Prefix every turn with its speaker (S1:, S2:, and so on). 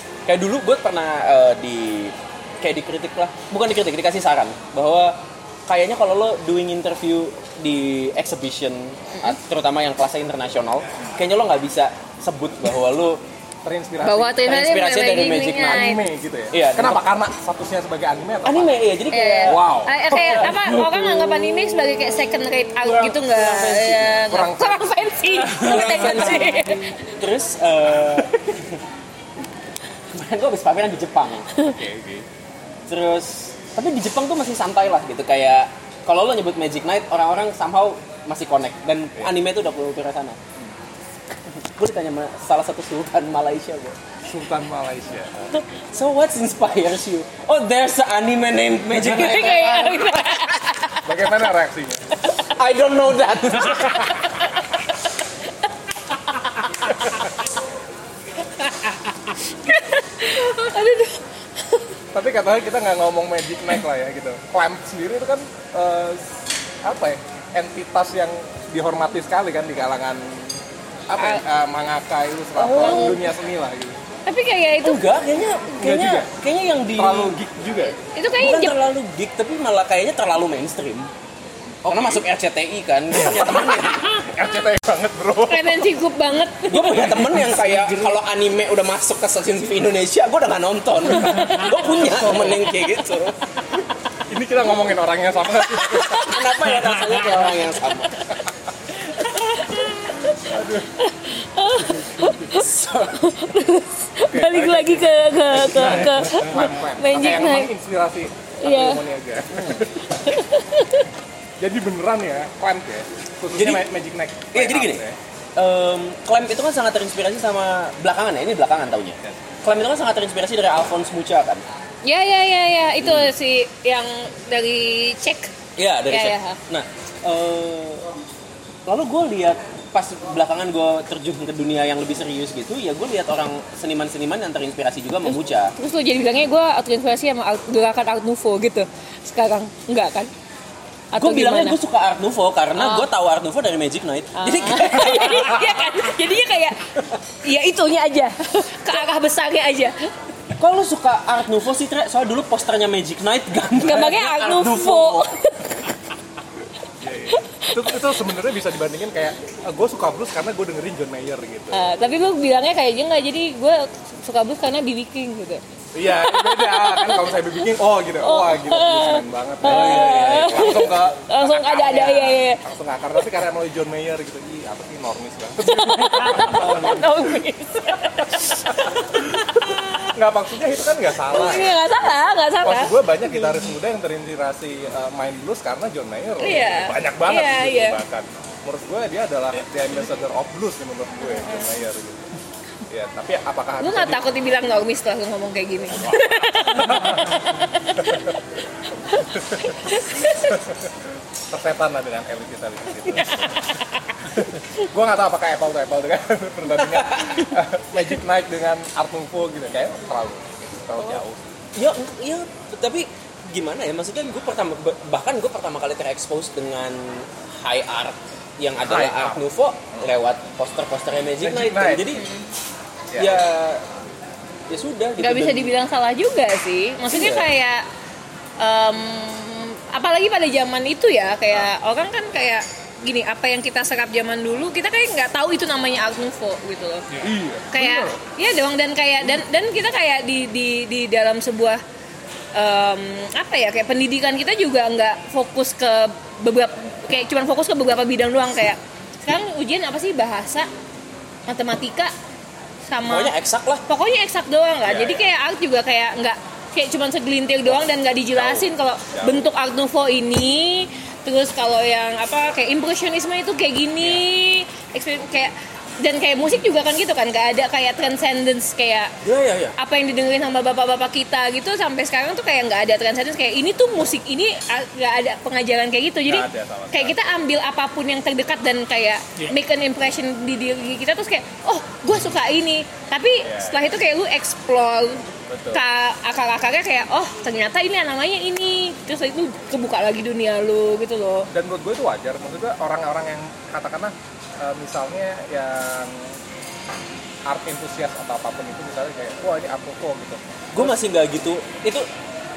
S1: kayak dulu gue pernah eh, di kayak dikritik lah. Bukan dikritik dikasih saran bahwa kayaknya kalau lo doing interview di exhibition terutama yang kelasnya internasional kayaknya lo nggak bisa sebut bahwa lo
S2: terinspirasi
S3: Bahwa terinspirasi
S1: dari
S3: Magic Night.
S2: anime gitu ya.
S1: Iya,
S2: Kenapa? Karena statusnya sebagai anime atau apa?
S1: Anime ya, jadi kayak
S3: Eh,
S2: Wow.
S3: eh, kayak apa orang nganggap anime sebagai kayak second rate out
S2: Kurang-
S3: gitu nggak
S2: kurang fancy.
S3: ya, nggak-
S2: Kurang-
S3: kurang fancy kurang fancy
S1: terus eh kemarin gue habis pameran di Jepang.
S2: Oke, oke.
S1: Terus tapi di Jepang tuh masih santai lah gitu kayak kalau lo nyebut Magic Night orang-orang somehow masih connect dan anime tuh udah kultur sana. gue ditanya sama salah satu sultan Malaysia gue.
S2: Sultan Malaysia.
S1: So what inspires you? Oh there's an anime named Magic Night.
S3: kayak
S2: Bagaimana reaksinya?
S1: I don't know that.
S3: aduh duh.
S2: Tapi katanya kita nggak ngomong Magic Night lah ya gitu. Clamp sendiri itu kan eh, apa ya? Entitas yang dihormati sekali kan di kalangan apa ya? eh, mangaka ilustrator
S3: Oh.
S2: dunia seni lah gitu.
S3: tapi kayak itu
S1: Enggak, kayaknya kayaknya
S2: juga?
S1: kayaknya yang di
S2: Terlalu geek juga.
S3: itu kayaknya
S1: bukan terlalu geek tapi malah kayaknya terlalu mainstream. Karena masuk RCTI kan, gue punya temen yang,
S2: RCTI banget bro.
S3: fancy group banget
S1: gue punya temen yang kayak kalau anime udah masuk ke stasiun TV Indonesia, gue udah gak nonton. gue punya temen yang kayak gitu.
S2: Ini kita ngomongin orangnya sama nggak sih?
S1: Kenapa ya rasanya kayak orang yang sama?
S3: balik lagi ke ke ke, ke
S2: Clamp, clamp.
S3: Magic Night
S2: inspirasi
S3: Iya.
S2: Jadi beneran ya, clamp ya. Khususnya
S1: Jadi-
S2: Ma- Magic Night.
S1: Iya, jadi gini.
S2: Ya.
S1: Um, Clamp itu kan sangat terinspirasi sama belakangan ya, ini belakangan taunya. Clamp itu kan sangat terinspirasi dari Alphonse Mucha kan.
S3: ya ya ya ya itu si yang dari cek
S1: Iya dari
S3: Iya,
S1: Sek.
S3: iya.
S1: Nah, eh, lalu gue lihat pas belakangan gue terjun ke dunia yang lebih serius gitu, ya gue lihat orang seniman-seniman yang terinspirasi juga memuja.
S3: terus lo jadi bilangnya gue terinspirasi sama art, gerakan art nouveau gitu sekarang enggak kan
S1: Gue bilangnya gue suka Art Nouveau karena
S3: Ah.
S1: gue tahu Art Nouveau dari Magic Night. Jadi
S3: Iya kan? Jadinya kayak ya itunya aja. Ke arah besarnya aja.
S1: Kalau lu suka Art Nouveau sih, Tre, soalnya dulu posternya Magic Night gambarnya
S3: gambarnya art nouveau.
S2: Itu itu sebenarnya bisa dibandingin kayak gue suka blues karena gue dengerin John Mayer gitu.
S3: Eh, tapi lu bilangnya kayaknya nggak. Jadi gue suka blues karena BB King gitu
S2: Iya, beda kan kalau saya bikin oh gitu. Wah, gitu keren banget.
S3: Oh, iya, iya.
S2: Langsung ke
S3: Langsung
S2: ke
S3: ada- ada, iya, iya.
S2: Langsung ke akar tapi karena melalui John Mayer gitu. Ih, apa sih normis banget.
S3: Nongis.
S2: Nggak maksudnya itu kan nggak salah.
S3: Iya nggak salah, nggak salah.
S2: Maksud gue banyak gitaris muda yang terinspirasi uh, main blues karena John Mayer.
S3: Iya.
S2: Banyak banget
S3: Iya,
S2: gitu
S3: iya.
S2: bahkan. Menurut gue dia adalah the ambassador of blues nih menurut gue John Mayer gitu. Ya, tapi apakah
S3: Lu nggak takut dibilang normis setelah lu ngomong kayak gini?
S2: tersetan lah dengan elitis elitis gitu. gue nggak tahu apakah apple to apple dengan perbandingan Magic Night dengan Art Nouveau gitu kayak terlalu terlalu jauh.
S1: ya, ya, tapi gimana ya? Maksudnya gue pertama, bahkan gue pertama kali terekspos dengan high art yang adalah
S2: High
S1: Art. Nouveau lewat poster-posternya Magic,
S2: Magic
S1: Night. kan.
S2: Night.
S1: Jadi
S2: Ya.
S1: ya ya sudah gitu.
S3: Gak bisa
S1: Dan-
S3: dibilang salah juga sih. Maksudnya
S1: Iya.
S3: kayak em, apalagi pada zaman itu ya kayak
S2: Ah.
S3: orang kan kayak gini apa yang kita serap zaman dulu kita kayak nggak tahu itu namanya art nouveau gitu loh
S2: Iya.
S3: kayak ya dong dan kayak dan dan kita kayak di di di dalam sebuah em, apa ya kayak pendidikan kita juga nggak fokus ke beberapa kayak cuman fokus ke beberapa bidang doang kayak sekarang ujian apa sih bahasa matematika sama
S1: Pokoknya eksak lah.
S3: pokoknya eksak doang lah
S2: Iya,
S3: jadi
S2: iya.
S3: kayak art juga kayak nggak kayak cuman segelintir doang dan nggak dijelasin kalau
S2: Jauh.
S3: bentuk art nouveau ini terus kalau yang apa kayak impresionisme itu kayak gini
S2: Iya.
S3: Exper- kayak dan kayak musik juga kan gitu kan nggak ada kayak transcendence kayak
S1: Ya ya ya.
S3: apa yang didengerin sama bapak-bapak kita gitu sampai sekarang tuh kayak nggak ada transcendence kayak ini tuh musik ini nggak ada pengajaran kayak gitu jadi
S2: ada sama
S3: kayak kita ambil apa pun yang terdekat dan kayak make an impression di diri kita terus kayak oh gue suka ini tapi
S2: Iya.
S3: setelah itu kayak lu explore
S2: Betul.
S3: ke akar-akarnya kayak oh ternyata ini namanya ini terus itu kebuka lagi dunia lu gitu loh
S2: Dan menurut gue itu wajar. Maksud gue orang-orang yang katakanlah uh, misalnya yang art enthusiast atau apa pun itu misalnya kayak wah ini art nouveau gitu.
S1: Gue masih nggak gitu. Itu